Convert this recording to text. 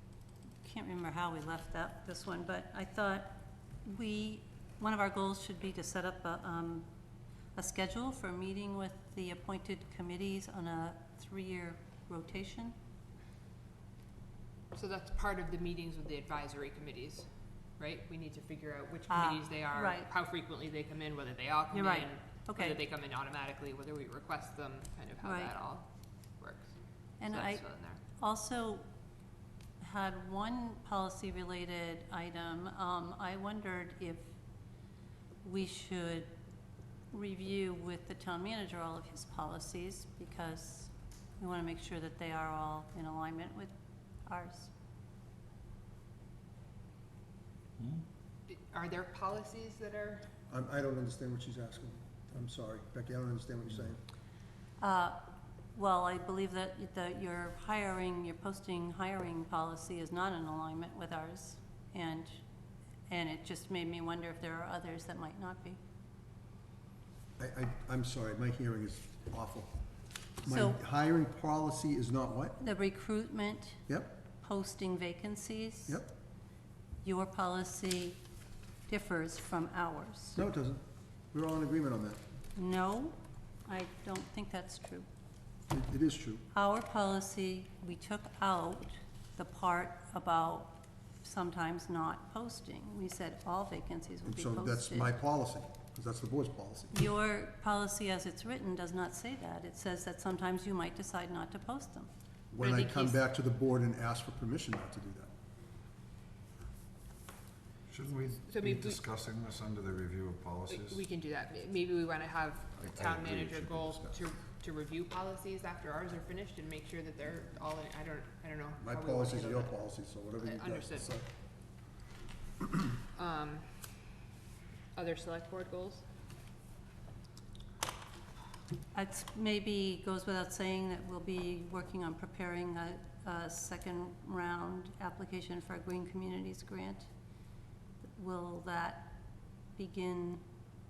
can't remember how we left that, this one, but I thought we, one of our goals should be to set up a, um, a schedule for meeting with the appointed committees on a three-year rotation. So that's part of the meetings with the advisory committees, right? We need to figure out which Ah, committees they are, right. how frequently they come in, whether they all come You're in, right. whether Okay. they come in automatically, whether we request them, kind of how Right. that all works. And So I that's still in there. also had one policy-related item. Um, I wondered if we should review with the town manager all of his policies because we want to make sure that they are all in alignment with ours. Are there policies that are, I'm, I don't understand what she's asking. I'm sorry, Becky, I don't understand what you're saying. Uh, Well, I believe that, that your hiring, your posting hiring policy is not in alignment with ours. And, and it just made me wonder if there are others that might not be. I, I, I'm sorry, my hearing is awful. My So- hiring policy is not what? The recruitment, Yep, posting vacancies. yep. Your policy differs from ours. No, it doesn't. We're all in agreement on that. No, I don't think that's true. It, it is true. Our policy, we took out the part about sometimes not posting. We said all vacancies will And be so posted. that's my policy, because that's the board's policy. Your policy as it's written does not say that. It says that sometimes you might decide not to post them. When I Randy come Keith- back to the board and ask for permission not to do that. Shouldn't we So be we- we- discussing this under the review of we- policies? we can do that. May- Maybe we wanna have I- a I town agree, it manager should be goal to, discussed. to review policies after ours are finished and make sure that they're all, in- I don't, I don't know. My how we wanna policies are handle your that. policies, so whatever you guys Understood. decide. Um, other select board goals? It maybe goes without saying that we'll be working on preparing a, a second round application for a Green Communities grant. Will that begin,